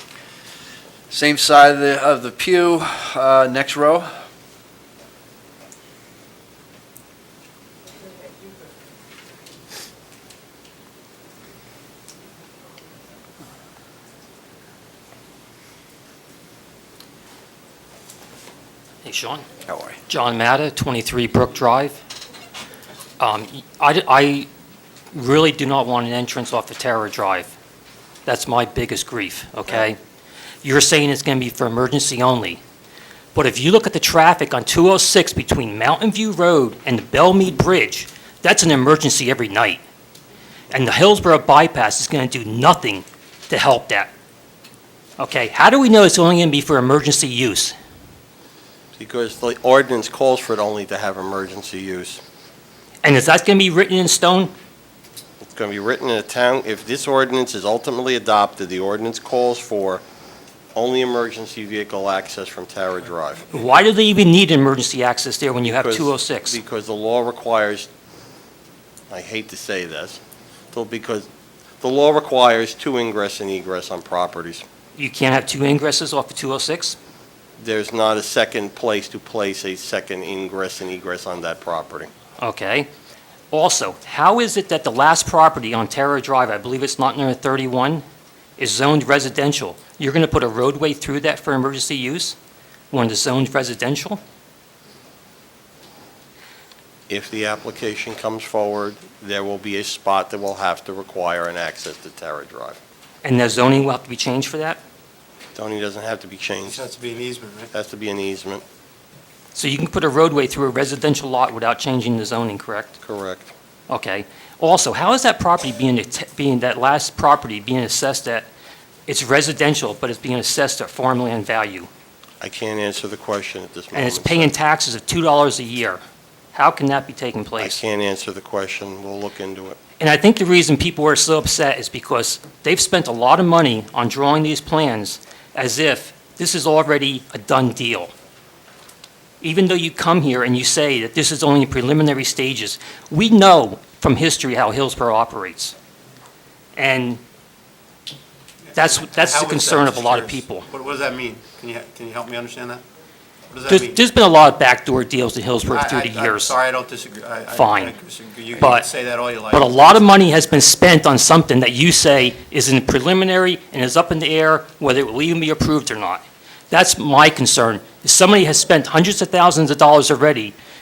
Same side of the, of the pew, uh, next row. Hey, Sean. How are you? John Matta, 23 Brook Drive. Um, I I really do not want an entrance off of Terra Drive. That's my biggest grief, okay? You're saying it's going to be for emergency only, but if you look at the traffic on 206 between Mountain View Road and the Bellmead Bridge, that's an emergency every night. And the Hillsborough bypass is going to do nothing to help that. Okay, how do we know it's only going to be for emergency use? Because the ordinance calls for it only to have emergency use. And is that going to be written in stone? It's going to be written in a town, if this ordinance is ultimately adopted, the ordinance calls for only emergency vehicle access from Tara Drive. Why do they even need emergency access there when you have Because- 206? Because the law requires, I hate to say this, though, because the law requires two ingress and egress on properties. You can't have two oh ingresses off of 206? There's not a second place to place a second ingress and egress on that property. Okay. Also, how is it that the last property on Terra Drive, I believe it's lot number 31, is zoned residential? You're going to put a roadway through that for emergency use when it's zoned residential? If the application comes forward, there will be a spot that will have to require an access to Tara Drive. And the zoning will have to be changed for that? Tony doesn't have to be This changed. has to be an easement, right? Has to be an easement, So you can put a roadway through a residential lot without changing the zoning, correct? correct. Okay. Also, how is that property being, att- being, that last property being assessed at, it's residential, but it's being assessed at farmland value? I can't answer the question at this moment. And it's paying taxes of $2 a year. How can that be taking I place? can't answer the question. We'll look into it. And I think the reason people are so upset is because they've spent a lot of money on drawing these plans as if this is already a done deal. Even though you come here and you say that this is only preliminary stages, we know from history how Hillsborough operates. And that's, that's How the is that? concern of a Just lot of curious. people. What, what does that mean? Can you, can you help me understand that? What does There's, that mean? there's been a lot of backdoor deals in Hillsborough I- through I- the I'm years. sorry, I don't disagree. I- I- I Fine. disagree. You can But- say that all you like. But a lot of money has been spent on something that you say is in preliminary and is up in the air, whether it will even be approved or not. That's my concern. Somebody has spent hundreds of thousands of dollars already